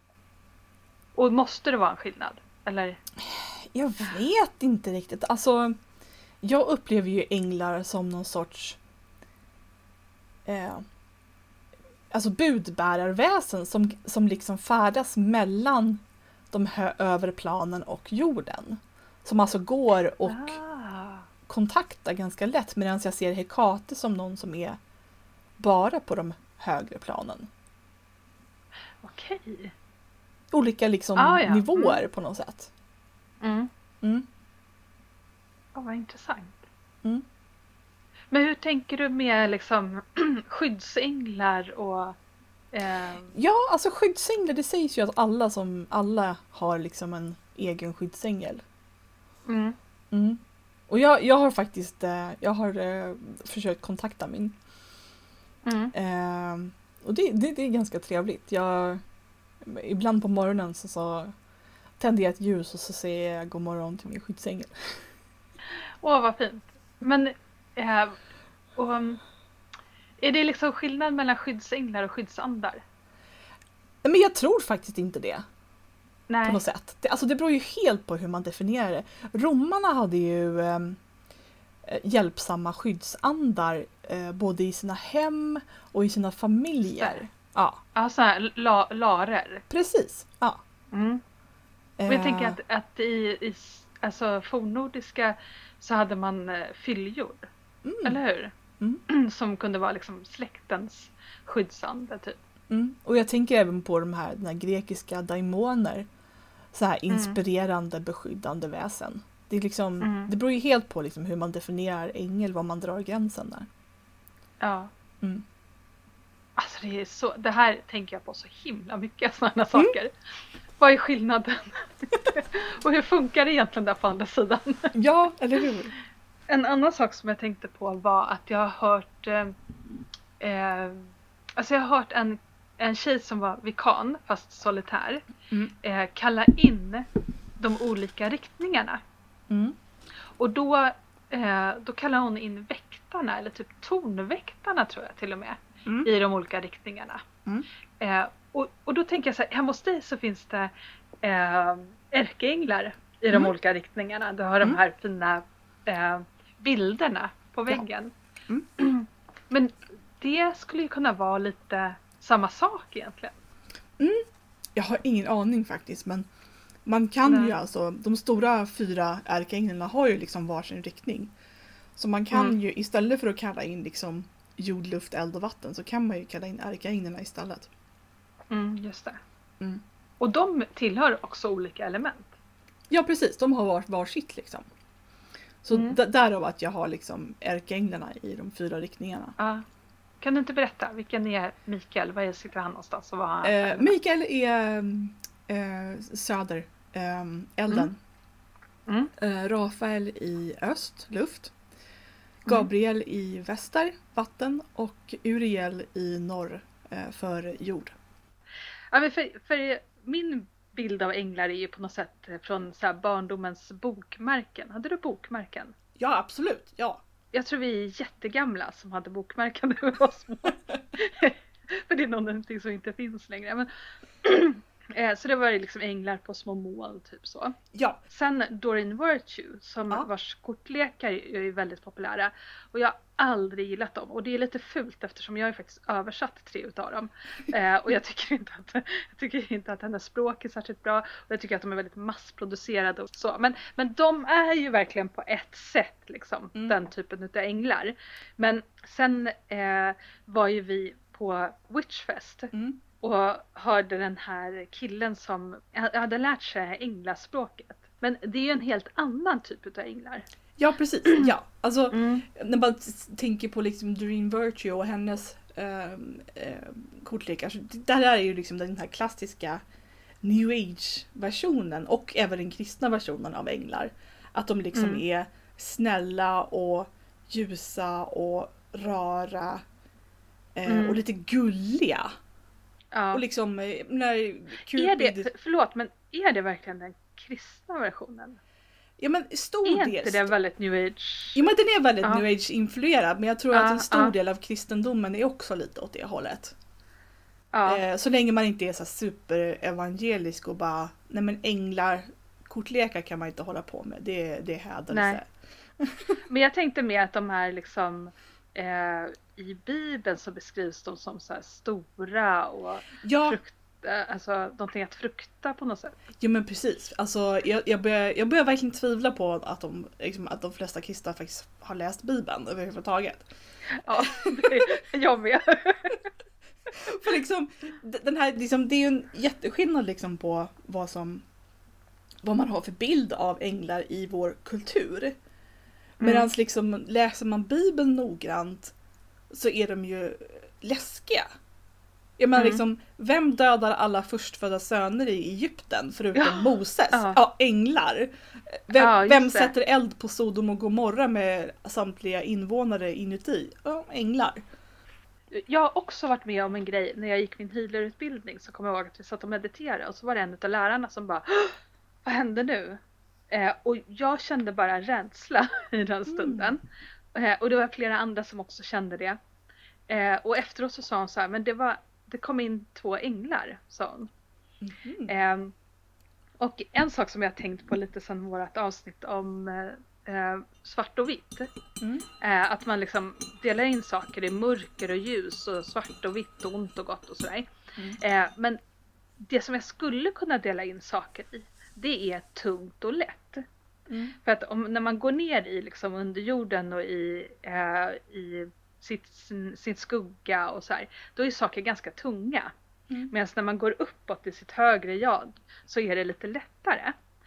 Och måste det vara en skillnad? Eller? Jag vet inte riktigt. Alltså, jag upplever ju änglar som någon sorts eh, alltså budbärarväsen som, som liksom färdas mellan de hö- övre planen och jorden. Som alltså går och Ah, kontaktar ganska lätt medan jag ser Hekate som någon som är bara på de högre planen. Okej. Olika liksom Ah, ja. nivåer på något sätt. Mm. Mm. Ja, vad intressant. Mm. Men hur tänker du med liksom skyddsänglar och eh, Ja, alltså skyddsänglar, det sägs ju att alla som alla har liksom en egen skyddsängel. mm, Mm. Och jag, jag har faktiskt eh, jag har eh, försökt kontakta min. mm. Eh, och det, det, det är ganska trevligt. Jag, ibland på morgonen så, så tänder jag ett ljus och så säger jag god morgon till min skyddsängel. Åh, vad fint. Men eh, och, um, är det liksom skillnad mellan skyddsänglar och skyddsandar? Men jag tror faktiskt inte det. på Nej. något sätt. Det, alltså det beror ju helt på hur man definierar det. Romarna hade ju ehm, eh, hjälpsamma skyddsandar eh, både i sina hem och i sina familjer. Ja, Ja, så här la, larer. precis. Ja. Mm. Och jag Eh, tänker att, att i, i alltså, fornnordiska så hade man eh, fylljord. mm, Eller hur? Mm. Som kunde vara liksom släktens skyddsande typ. mm. Och jag tänker även på de här, här grekiska daimoner. Så här Mm. inspirerande, beskyddande väsen. Det, är liksom, Mm. det beror ju helt på liksom hur man definierar ängel, var man drar gränsen där. Ja. Mm. Alltså det är så, det här tänker jag på så himla mycket sådana saker. Vad är skillnaden? och hur funkar det egentligen där på andra sidan? Ja, eller hur? En annan sak som jag tänkte på var att jag har hört eh, eh, Alltså jag har hört en, en tjej som var vikan, fast solitär, Mm. eh, kalla in de olika riktningarna Mm. Och då, eh, då kallar hon in väktarna, eller typ tornväktarna tror jag till och med, Mm. i de olika riktningarna. Mm. Eh, och, och då tänker jag så här, hemma hos dig så finns det eh, ärkeänglar i de Mm. olika riktningarna. Du har de Mm. här fina eh, bilderna på väggen. Mm. Men det skulle ju kunna vara lite samma sak egentligen. Jag har ingen aning faktiskt men man kan Nej. ju alltså, de stora fyra ärkeänglarna har ju liksom varsin riktning. Så man kan Mm. ju istället för att kalla in liksom jord, luft, eld och vatten så kan man ju kalla in ärkeänglarna istället. Mm, just det. Mm. Och de tillhör också olika element. Ja precis, de har var, var sitt liksom. Så Mm. därav att jag har liksom ärkeänglarna i de fyra riktningarna. Ja. Kan du inte berätta, vilken är Mikael? Var sitter han någonstans? Och vad Eh? Mikael är eh, söder, eh, elden. Mm. Eh, Rafael i öst, luft. Gabriel i väster, vatten. Och Uriel i norr, eh, för jord. Ja, för, för min bild av änglar är ju på något sätt från så barndomens bokmärken. Hade du bokmärken? Ja absolut, ja. Jag tror vi är jättegamla som hade bokmärken när vi var små. för det är någonting som inte finns längre. Men, eh, så det var liksom änglar på små moln, typ så. Ja, Sen Doreen Virtue som Ja. vars kortlekar är väldigt populära. Och jag har aldrig gillat dem. Och det är lite fult eftersom jag har faktiskt översatt tre utav dem. Eh, och jag tycker, inte att, jag tycker inte att hennes språk är särskilt bra. Och jag tycker att de är väldigt massproducerade och så. Men, men de är ju verkligen på ett sätt liksom Mm. den typen utav änglar. Men sen eh, var ju vi på Witchfest mm. Och hörde den här killen som hade lärt sig änglaspråket. Men det är ju en helt annan typ utav änglar. ja precis. Ja. Alltså, Mm. när man tänker på liksom Doreen Virtue och hennes eh, eh, kortlekar. Så det där är ju liksom den här klassiska new age-versionen och även den kristna versionen av änglar. Att de liksom Mm. är snälla och ljusa och rara. Eh, Mm. Och lite gulliga. Ja. Och liksom eh, när Är Cupid... det, för- förlåt, men är det verkligen den kristna versionen? Ja men stor Är del. inte det väldigt new age? Jo men den är väldigt Ja. new age-influerad men jag tror Ja, att en stor ja. del av kristendomen är också lite åt det hållet. Ja. Eh, så länge man inte är så superevangelisk och bara, nej men änglar, kortlekar kan man inte hålla på med. Det, det är hädelse. Men jag tänkte mer att de här liksom eh, i bibeln så beskrivs de som så stora och Ja, frukta, alltså någonting att frukta på något sätt. jo men precis. Alltså, jag, jag, börjar, jag börjar verkligen tvivla på att de, liksom, att de flesta kristna faktiskt har läst bibeln överhuvudtaget. Ja, det, jag med. För liksom, den här, liksom, det är ju en jätteskillnad liksom på vad som vad man har för bild av änglar i vår kultur. Medan liksom, läser man bibeln noggrant så är de ju läskiga. Jag menar Mm. liksom, vem dödar alla förstfödda söner i Egypten förutom Ja. Moses? Ja. Ja, änglar. Vem, Ja, vem sätter eld på Sodom och Gomorra med samtliga invånare inuti? Ja, änglar. Jag har också varit med om en grej när jag gick min healerutbildning så kommer jag ihåg att vi satt och mediterade och så var det en av lärarna som bara "Åh, Vad hände nu? Eh, och jag kände bara rädsla i den stunden. Eh, och det var flera andra som också kände det. Eh, och efteråt så sa hon så här, men det var det kom in två änglar, sa hon. Ehm, och en sak som jag tänkt på lite sedan vårt avsnitt om eh, eh, svart och vitt. Mm. Eh, att man liksom delar in saker i mörker och ljus och svart och vitt och ont och gott och sådär. Mm. Eh, men det som jag skulle kunna dela in saker i, det är tungt och lätt. Mm. För att om, när man går ner i liksom under jorden och i, eh, i sitt, sin, sin skugga och så här, då är saker ganska tunga. Mm. Medan när man går uppåt i sitt högre jag så är det lite lättare.